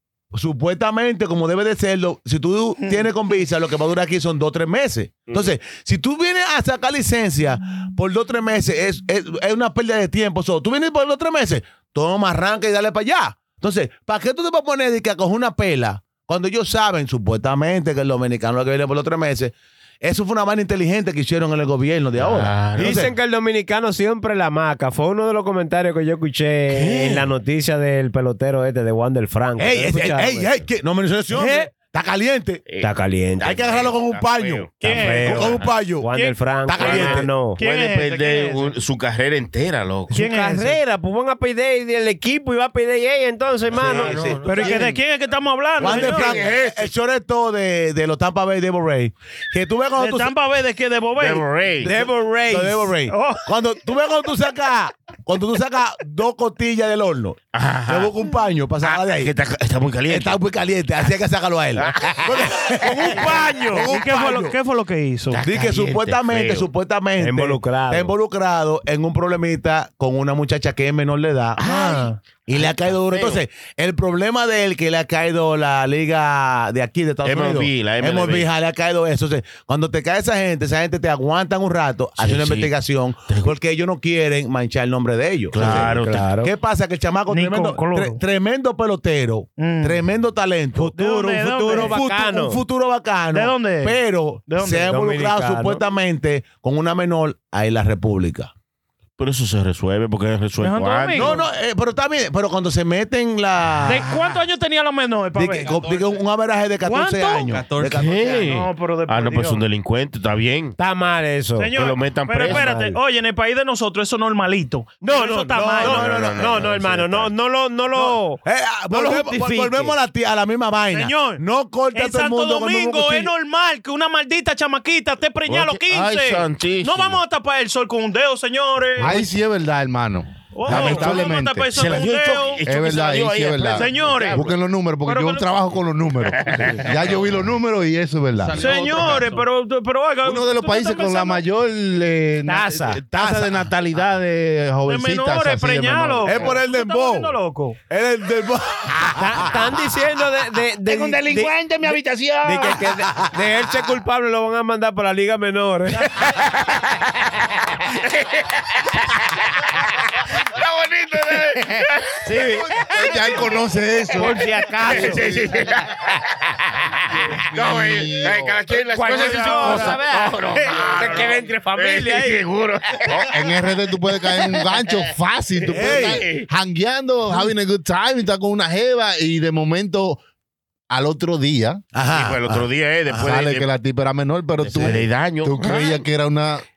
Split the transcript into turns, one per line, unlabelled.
supuestamente, como debe de serlo, si tú tienes con visa, lo que va a durar aquí son dos o tres meses. Entonces, si tú vienes a sacar licencia por dos o tres meses, es, es- es una pérdida de tiempo. So, tú vienes por dos o tres meses, toma, arranca y dale para allá. Entonces, ¿para qué tú te vas a poner de que a coger una pela? Cuando ellos saben, supuestamente, que el dominicano lo que viene por los tres meses, eso fue una mano inteligente que hicieron en el gobierno de ahora. Entonces,
Dicen que el dominicano siempre la maca. Fue uno de los comentarios que yo escuché en la noticia del pelotero este de Wander Franco.
Ey,
¿Lo
ey, ey,
escucharon?
ey, ey, que- no me
¿Eh?
Está caliente.
Está caliente.
Hay que agarrarlo con un paño.
Está feo.
Con un paño.
Wander Franco.
Está caliente.
hermano.
¿Quién
Puede
es ese? ¿Quién
perder
es
un- su carrera entera, loco.
Su
¿Quién es ese?
carrera, pues van a pedir del equipo y va a pedir ella entonces, hermano.
sí.
No, no.
Pero ¿y que de quién es que estamos hablando?
Juan de
señor?
Franco, el choreto de, de los Tampa Bay Devil Ray. Que tú ves cuando
¿De
tú.
Tampa Bay de qué? ¿De Bobé?
Devil Ray.
Devil Ray. Devil Ray.
Oh.
Cuando tú ves cuando tú sacas. Cuando tú sacas dos costillas del horno.
Ajá.
Le busca un paño para sacarla de
Ah,
ahí.
que está, está muy caliente.
Está muy caliente, así hay que sacarlo a él.
Con un paño.
Con un
¿Y qué fue,
paño.
lo, qué fue lo que hizo?
Dice que
caliente,
supuestamente,
feo.
supuestamente.
Está involucrado.
Está involucrado en un problemita con una muchacha que es menor de edad. Ah, y le ha caído duro.
feo.
Entonces, el problema de él que le ha caído la liga de aquí, de Estados
MLB,
Unidos.
la MLB.
MLB, ja, le ha caído eso. Entonces, cuando te cae esa gente, esa gente te aguantan un rato haciendo
sí.
investigación porque ellos no quieren manchar el nombre de ellos.
Claro,
Entonces,
claro.
¿Qué pasa? Que el chamaco,
Nico
tremendo,
Cloro.
tre- tremendo pelotero,
Mm.
tremendo talento.
Futuro, un
¿De dónde?
futuro
Un futu-
bacano.
Un futuro bacano.
¿De dónde es?
Pero
¿De dónde?
se ha involucrado
Dominicano.
supuestamente con una menor ahí en la República.
Pero eso se resuelve porque resuelve
Mejor tu
cuándo.
amigo.
No, no, eh, pero está bien. Pero cuando se meten la.
¿De cuántos años tenía la menor? pa'
di que-
ver?
con- di que un averaje de 14
¿Cuánto?
años.
14.
De 14 años.
¿Qué?
No, pero de
Ah, no,
por
pues es un
Dios.
delincuente, está bien.
Está mal eso.
que lo metan
pero
preso.
espérate, oye, en el país de nosotros eso es normalito.
No,
eso
no,
está
no,
mal.
no, no, no, no, no, hermano, no, no lo, no lo.
Eh, ah,
No lo
volvemos, vol-
justifique.
volvemos a la, ti- a la misma vaina.
Señor,
no corta
En
todo el
Santo
mundo con un
Domingo
cuchillo.
es normal que una maldita chamaquita esté preñada a los
Oye, ay,
15.
santísimo.
no vamos a tapar el sol con un dedo, señores.
Ahí sí es verdad, hermano.
Oh, ¿cómo no
Lamentablemente.
te pasó Se la con dio el dedo? choque, el
Es verdad, ahí sí es verdad.
Señores.
Busquen los números, porque
Pero
yo
que no-
trabajo con los números. ya yo vi los números y eso es verdad.
Señores, pero, pero oiga,
Uno de los
¿tú no
países
estás
con la
pensando
mayor eh, na-
Tasa,
eh, tasa de natalidad de
De
jovencitas.
menores,
así de
preñados.
menores.
Es por el
¿Tú estás
dembow.
volviendo loco?
Es el del-
Están Eh, están diciendo de. de, de-
Tengo un
de-
delincuente en mi habitación.
de que, que de, de él ser culpable lo van a mandar para la Liga Menor. ¿eh?
Está bonito, ¿eh?
Ya él conoce eso.
Por si acaso.
Sí, sí, sí. No, güey. eh, Cada quien las
Cualquier
cosas y sus
cosa,
cosas. No, no,
Se
no,
queda
no.
entre familia
Eh,
ahí.
Seguro.
Oh, En RD tú puedes caer en un gancho fácil. Tú puedes
Ey.
estar hangueando, having a good time, estás con una jeva y de momento al otro día
Y fue el otro día, eh, después
sale
de-
que la tipa era menor, pero tú,
después de daño.
tú creías que era una...